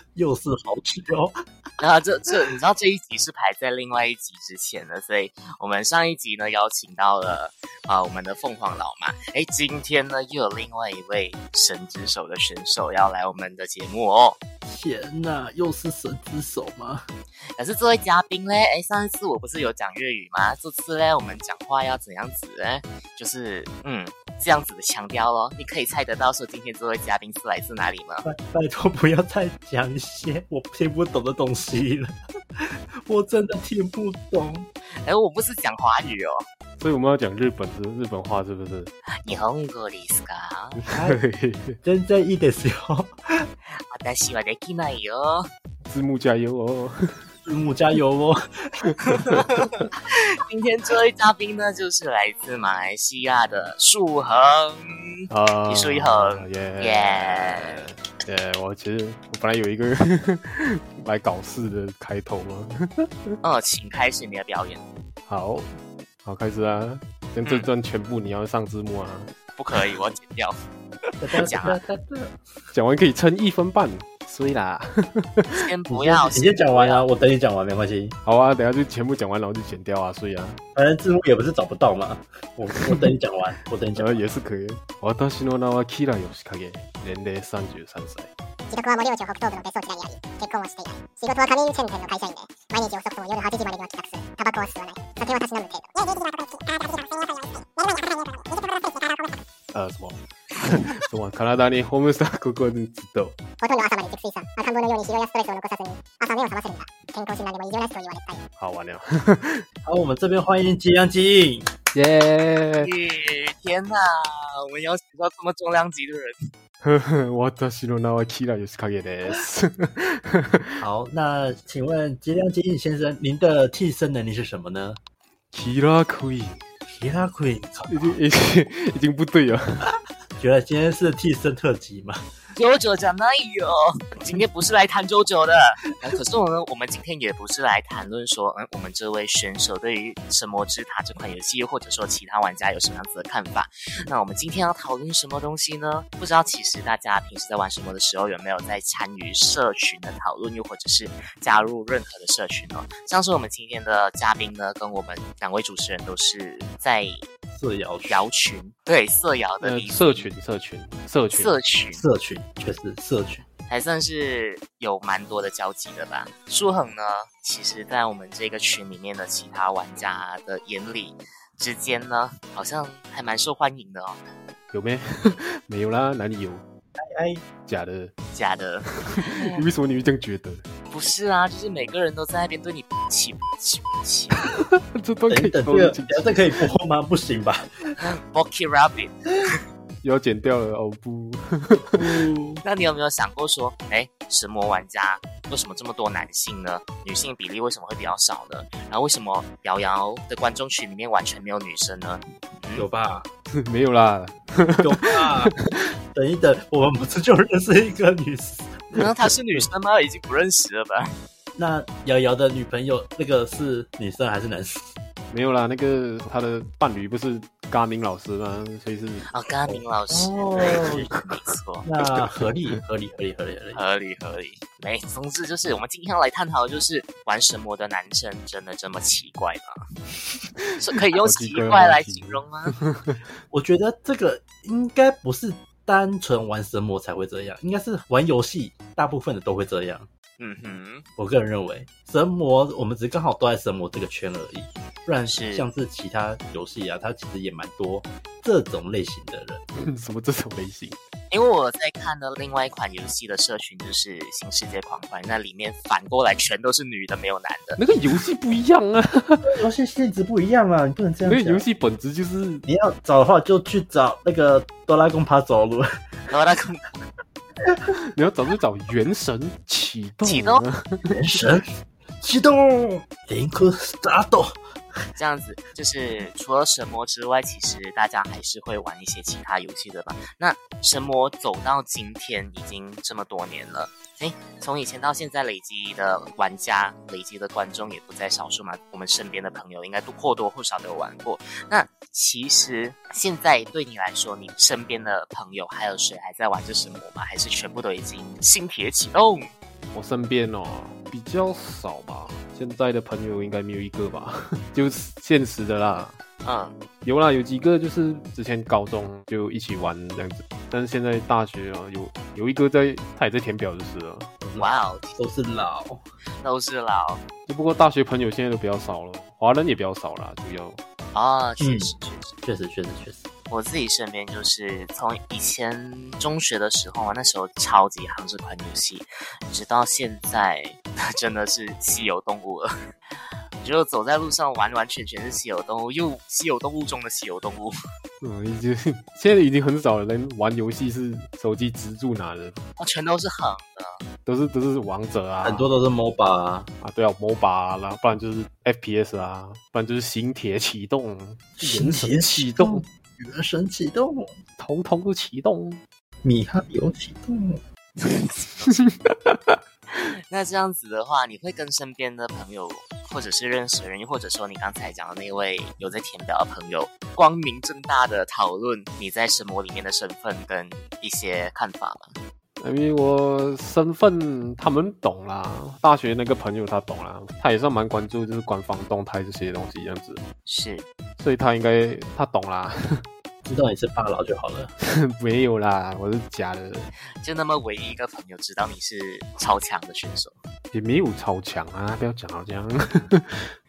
又是好吃哦。然后这这，你知道这一集是排在另外一集之前的，所以我们上一集呢邀请到了啊、我们的凤凰老马，哎，今天呢又有另外一位神之手的选手要来我们的节目哦，天哪，又是神之手吗？可是这位嘉宾嘞，哎，上一次我不是有讲粤语吗？这次嘞我们讲话要怎样子呢？就是嗯这样子的腔调咯，你可以猜得到说今天这位嘉宾是来自哪里吗？拜拜托，不要再讲一些我听不懂的东西了，我真的听不懂。哎，我不是讲华语哦，所以我们要讲日本是日本话是不是？日本語ですか？哎哎 真正いいですよ。私はできないよ。 字幕加油 哦！ 字母加油 哦！今天这位嘉宾呢，就是来自马来西亚的树恒。啊，你是一恒呃耶耶耶！我其实我本来有一个 来搞事的开头嘛，哦，请开始你的表演。好，好开始啊！像这段全部你要上字幕啊，不可以，我要剪掉。讲啊你讲完可以撑一分半，衰啦！先不要，先你先讲完啊，我等你讲完没关系。好啊，等一下就全部讲完，然后就剪掉啊，衰啊！反正字幕也不是找不到嘛。我我等你讲完，我等你讲然 完。后也是可以。私の名啊はキラヨシカゲ、年齢三十三歳。自宅は森町北東部の別荘地にあり結婚をしていない仕事は紙チェーン店の会社員で毎日遅くとも夜8時までには帰宅するタバコは吸わない酒はたしなむ程度呃，什么？ 什么？カナダにホームスターここにずっと。ほとんど朝まで熟睡さ赤ん坊のように疲労やストレスを残さずに朝目を覚ませるんだ健康診断でも異常なしと言われたい好完了，好，我们这边欢迎吉阳基因。耶、咦天哪，我们邀请到这么重量级的人， 私の名はキラヨシカゲです。 好，那请问吉良基印先生，您的替身能力是什么呢？キラクイーン，吉拉奎，已经已经已经不对了。原来今天是替身特辑嘛？九九讲那有，今天不是来谈九九的。呃可是我们我们今天也不是来谈论说，嗯，我们这位选手对于《神魔之塔》这款游戏，或者说其他玩家有什么样子的看法。那我们今天要讨论什么东西呢？不知道其实大家平时在玩什么的时候，有没有在参与社群的讨论，又或者是加入任何的社群呢？像是我们今天的嘉宾呢，跟我们两位主持人都是在社摇摇群，对社摇的呃，里社群社群社群，社群社群，确实社群。还算是有蛮多的交集的吧。舒恒呢，其实在我们这个群里面的其他玩家的眼里之间呢，好像还蛮受欢迎的哦。有 没？没有啦，哪里有？哎，假的。假的，你为什么你会这样觉 得？不是啊，就是每个人都在那边对你起起起这段等可以等，考这虑个进等去下这可以播吗？ 不行吧？ ，Bocky Rabbit。要剪掉了哦 不，嗯那你有没有想过说，哎，神魔玩家为什么这么多男性呢？女性比例为什么会比较少呢？然后为什么瑶瑶的观众群里面完全没有女生呢？有吧？没有啦。有吧？等一等，我们不是就认识一个女？难道她是女生吗？已经不认识了吧？那瑶瑶的女朋友那个是女生还是男生？没有啦，那个他的伴侣不是嘎明老师吗？所以 是哦，刚刚明老师，哦对，没错，那合 理，合理，合理，合理，合理。合理合理。没，总之就是我们今天要来探讨，就是玩神魔的男生真的这么奇怪吗？是可以用好奇奇怪怪好来奇形怪容吗？我觉得这个应该不是单纯玩神魔才会这样，应该是玩游戏大部分的都会这样。嗯哼，我个人认为，神魔我们只是刚好都在神魔这个圈而已，不然是像是其他游戏啊，它其实也蛮多这种类型的人。什么这种类型？因为我在看的另外一款游戏的社群就是《新世界狂欢》，那里面反过来全都是女的，没有男的。那个游戏不一样啊，游戏性质不一样啊，你不能这 那个样游讲。戏本质就是你要找的话，就去找那个哆啦贡爬走路。然后那个你要找就找元神启动、啊，启动 原神，启动，リンクスタート。这样子就是除了神魔之外，其实大家还是会玩一些其他游戏的吧？那神魔走到今天已经这么多年了，诶，从以前到现在累积的玩家、累积的观众也不在少数嘛。我们身边的朋友应该都或多或少都有玩过。那其实现在对你来说，你身边的朋友还有谁还在玩这神魔吗？还是全部都已经新铁启动？我身边哦比较少吧，现在的朋友应该没有一个吧， 就是现实的啦。嗯，有啦，有几个就是之前高中就一起玩这样子，但是现在大学啊，有有一个在，他也在填表就是了。哇哦，都是老，都是老只不过大学朋友现在都比较少了，华人也比较少啦，主要。哦，确实确实。确实确实确实。我自己身边就是从以前中学的时候啊，那时候超级夯这款游戏，直到现在， 真的是稀有动物了。就走在路上，完完全全是稀有动物，又稀有动物中的稀有动物。嗯，已经现在已经很少人玩游戏是手机支柱拿的，哦，全都是狠的。都是都是王者啊，很多都是 MOBA 啊，啊，对啊，MOBA 啊，然后不然就是 FPS 啊，不然就是新铁启动、原神启动，，原神启动，统统都启动。米哈游启动。那这样子的话，你会跟身边的朋友，或者是认识的人，又或者说你刚才讲的那位有在填表的朋友，光明正大的讨论你在神魔里面的身份跟一些看法吗？因为我身份他们懂啦，大学那个朋友他懂啦，他也算蛮关注就是官方动态这些东西这样子，是，所以他应该他懂啦， 知道你是大佬就好了。没有啦，我是假的，就那么唯一一个朋友知道你是超强的选手，也没有超强啊，不要讲好像。